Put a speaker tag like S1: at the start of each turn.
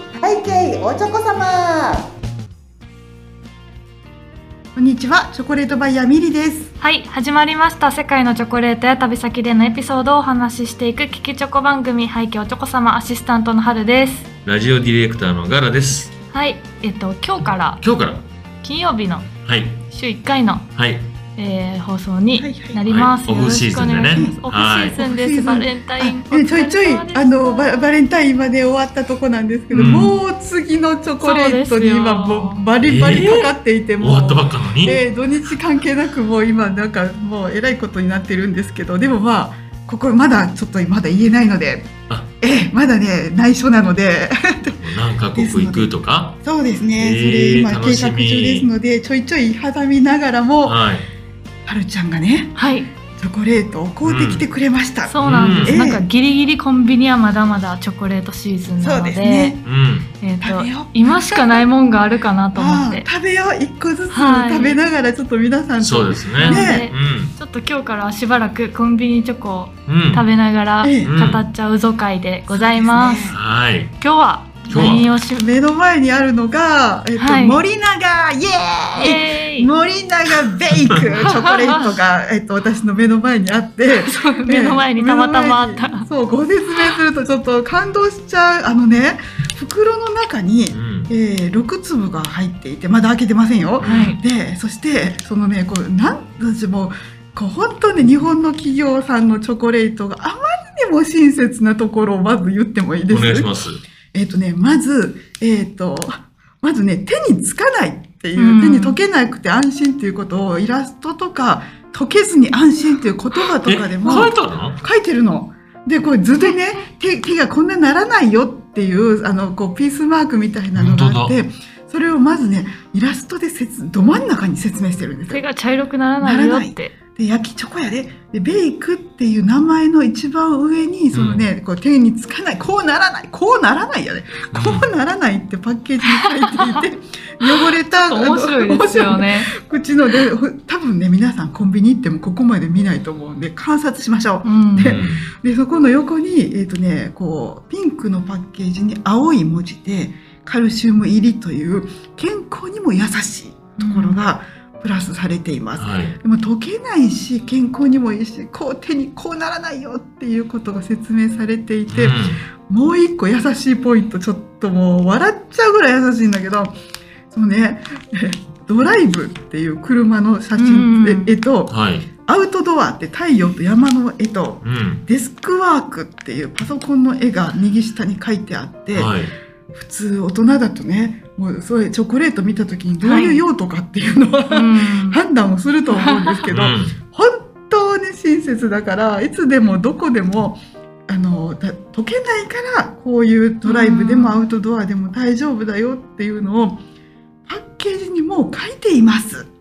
S1: 背景おちょこ様こんにちはチョコレートバイヤーミリです
S2: はい始まりました世界のチョコレートや旅先でのエピソードをお話ししていく聞きチョコ番組背景おちょこ様アシスタントの春です
S3: ラジオディレクターのガラです。
S2: はいえっと今日から
S3: 今日から。
S2: 金曜日の
S3: はい。
S2: 週1回の、
S3: はい。
S2: えー放送に
S1: はいはい
S2: なります、
S3: はいオフシーズンでね
S2: よろしくお願いしますオフシーズンで
S1: は
S2: す
S1: い
S2: バレンタイン
S1: あちょいちょいあのババレンタインまで終わったとこなんですけど、
S3: うん
S1: もう次のチョコレー
S2: そ
S1: トに今
S2: うですよ
S1: もうバリバリかかっていて、
S3: 終
S1: もう
S3: わったばっかのに。
S1: で土日関係なくもう今なんかもうえらいことになってるんですけどでもまあここまだちょっとまだ言えないので
S3: あ
S1: ええまだね内緒なので
S3: 何カ国行くとか。
S1: そうです
S3: え
S1: ね、
S3: え
S1: それ今
S3: 楽
S1: 計
S3: しみ
S1: 画中ですのでちょいちょい肌見ながらもは
S3: はい。
S1: るちゃんがね
S2: はい
S1: チョコレートを買うてきてくれました、
S2: そうなんです、
S1: うん
S2: なんかギリギリコンビニはまだまだチョコレートシーズンな
S1: そう
S2: ので
S1: ですね
S3: うん。
S2: えっ、
S1: 食べよう
S2: と今しかないもんがあるかなと思っ
S1: あ
S2: て
S1: あ食べよう一個ずつ
S2: はい
S1: 食べながらちょっと皆さん
S3: そう
S1: と
S3: ですね。
S1: ね
S3: う
S2: ちょっと今日からしばらくコンビニチョコを
S3: ん。うん。
S2: 食べながら
S1: ええ
S2: 語っちゃうぞ会でございます。
S1: そうで
S3: はい。
S2: 今日は
S3: 今日は
S2: 何をし
S1: 目の前にあるのが、えっと
S2: はい
S1: 森永イエーイ
S2: イエーイ
S1: 森永ベ イクチョコレートが、えっと、私の目の前にあって
S2: そう 目の前にたまたまあっ
S1: 目の前
S2: た。
S1: にそうご説明するとちょっと感動しちゃうあのね袋の中に
S3: う、ん。
S1: えー、6粒が入っていてまだ開けてませんよ
S2: はい
S1: でそしてそのねこうなん私もこう本当に日本の企業さんのチョコレートがあまりにも親切なところをまず言ってもいいで
S3: お
S1: す
S3: 願いします。
S1: えっ、とね、まず、えっ、と、まずね、手につかないっていう、
S2: うん
S1: 手に溶けなくて安心っていうことをイラストとか、溶けずに安心っていう言葉と
S3: え、
S1: かでも
S3: 書いてあるの？
S1: 書いてるの。で、これ図でね、手、手がこんなならないよっていう、あの、こう、ピースマークみたいなのがあって、それをまずね、イラストで説、ど真ん中に説明してるんです
S2: 手
S1: よ。
S2: が茶色くならないよって。
S1: で、焼きチョコやで、で、ベイクっていう名前の一番上に、そのね、こう、手につかない、こうならない、こうならないやで、こうならないってパッケージに書い ていて、汚れた、
S2: 面白いですよね。
S1: あの。面白い口ので、ふ多分ね、皆さんコンビニ行ってもここまで見ないと思うんで、観察しましょ
S2: う
S1: う。
S2: ん。
S3: う
S1: で
S3: ん。
S1: で、そこの横に、えっ、とね、こう、ピンクのパッケージに青い文字で、カルシウム入りという、健康にも優しいところが、プラスされています。
S3: はい。
S1: でも溶けないし健康にもいいしこう手にこうならないよっていうことが説明されていて、もう一個優しいポイントちょっともう笑っちゃうぐらい優しいんだけどそのね ドライブっていう車の写真
S2: うん
S1: で絵
S3: う
S1: と
S3: んはい。
S1: アウトドアって太陽と山の絵と
S3: うん。
S1: デスクワークっていうパソコンの絵が右下に書いてあって、
S3: はい。
S1: 普通大人だとねもうそういうチョコレート見た時にどういう用途かっていうのは、
S2: うん。
S1: 判断をすると思うんですけど、
S3: うん
S1: 本当に親切だからいつでもどこでもあのだ溶けないからこういうドライブで
S2: う
S1: も
S2: ん
S1: アウトドアでも大丈夫だよっていうのをパッケージにもう書いています